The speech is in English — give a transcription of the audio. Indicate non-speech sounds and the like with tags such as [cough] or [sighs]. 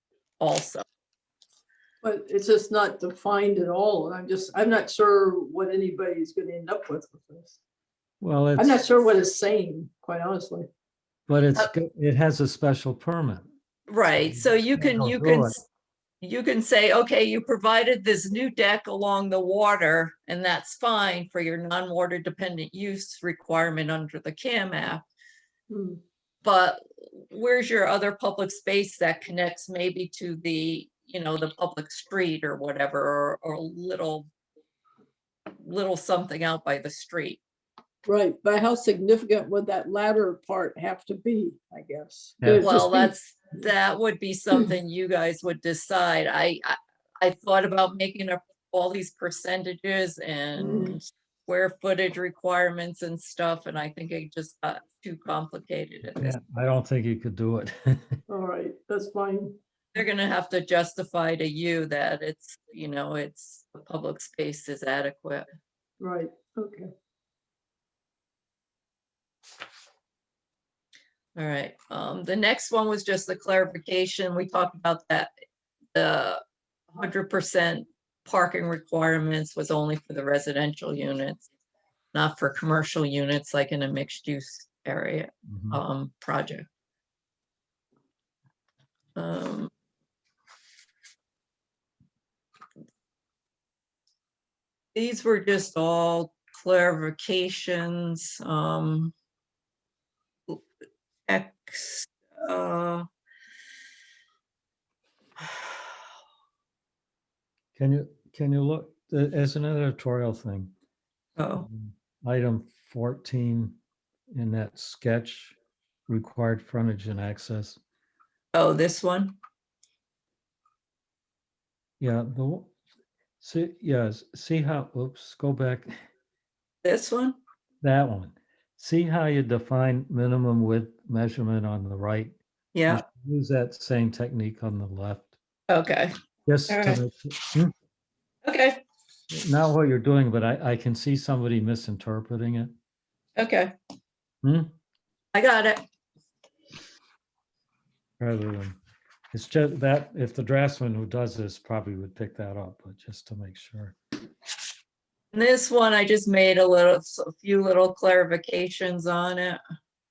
also. But it's just not defined at all, and I'm just, I'm not sure what anybody's gonna end up with with this. Well, I'm not it's, sure what it's saying, quite honestly. but it's, Uh, go- it has a special permit. Right, so you can, They'll you do can, it. s- you can say, okay, you provided this new deck along the water, and that's fine for your non-water dependent use requirement under the CAM app. Hmm. But where's your other public space that connects maybe to the, you know, the public street or whatever, or, or a little, little something out by the street? Right, but how significant would that latter part have to be, I guess? Could Yeah. it just Well, be- that's, that would be something you guys would decide. I, I, I thought about making up all these percentages and Mm. square footage requirements and stuff, and I think it just got too complicated at this. I don't think you could do it. [laughs] All right, that's fine. They're gonna have to justify to you that it's, you know, it's, the public space is adequate. Right, okay. All right, um, the next one was just the clarification. We talked about that. The hundred percent parking requirements was only for the residential units, not for commercial units like in a mixed use area, Mhm. um, project. Um, These were just all clarifications, um. l- X, uh. [sighs] Can you, can you look, uh, as an editorial thing, Oh, um, item fourteen in that sketch, required frontage and access. oh, this one, Yeah, the, w- see, yes, see how, oops, go back, [laughs] this one? that one. See how you define minimum width measurement on the right? Yeah, Use that same technique on the left. okay, Just All to right. make su- hmm, okay, not what you're doing, but I, I can see somebody misinterpreting it. okay, hmm, I got it. Rather than, it's just that, if the draftsman who does this probably would pick that up, but just to make sure. And This one, I just made a little, s- a few little clarifications on it.